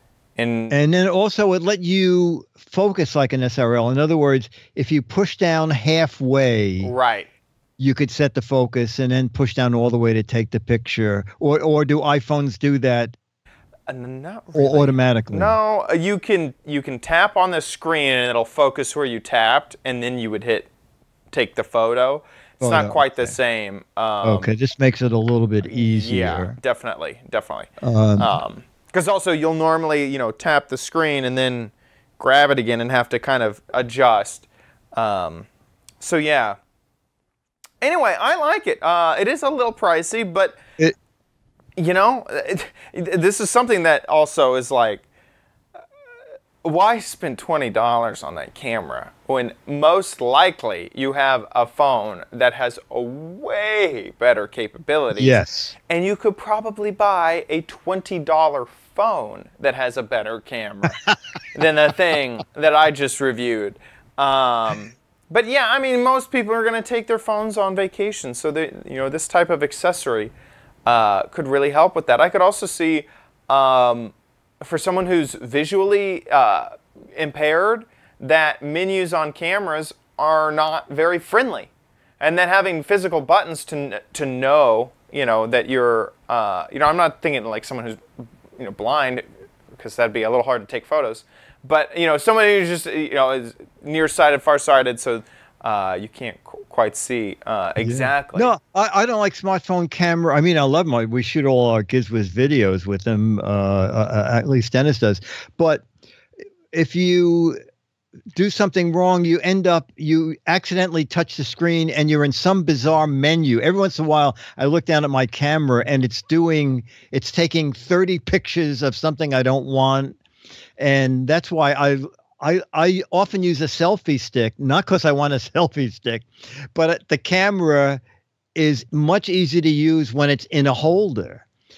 And And then also it let you focus like an SRL. In other words, if you push down halfway, right. you could set the focus and then push down all the way to take the picture. Or or do iPhones do that Uh, not or automatically? No, uh, you can you can tap on the screen and it'll focus where you tapped, and then you would hit take the photo. It's Oh, not no, quite the same. Um, Okay, this makes it a little bit easier. Yeah, definitely, definitely. Um, Because also you'll normally you know tap the screen and then grab it again and have to kind of adjust. Um, so yeah. Anyway, I like it. Uh, it is a little pricey, but It- you know, it, this is something that also is like, uh, why spend twenty dollars on that camera when most likely you have a phone that has a way better capabilities? yes. and you could probably buy a $20 phone that has a better camera than the thing that I just reviewed. Um, but yeah, I mean, most people are going to take their phones on vacation, so they, you know, this type of accessory uh, could really help with that. I could also see um, for someone who's visually uh, impaired that menus on cameras are not very friendly and then having physical buttons to to know you know that you're uh, you know I'm not thinking like someone who's you know blind because that'd be a little hard to take photos but you know somebody who's just you know is nearsighted farsighted so uh, you can't qu- quite see uh, exactly No, I, I don't like smartphone camera. I mean, I love my. We shoot all our Gizwiz videos with them. Uh, uh, at least Dennis does. But if you do something wrong, you end up you accidentally touch the screen and you're in some bizarre menu. Every once in a while, I look down at my camera and it's doing it's taking 30 pictures of something I don't want, and that's why I. I, I often use a selfie stick, not because I want a selfie stick, but uh, the camera is much easier to use when it's in a holder.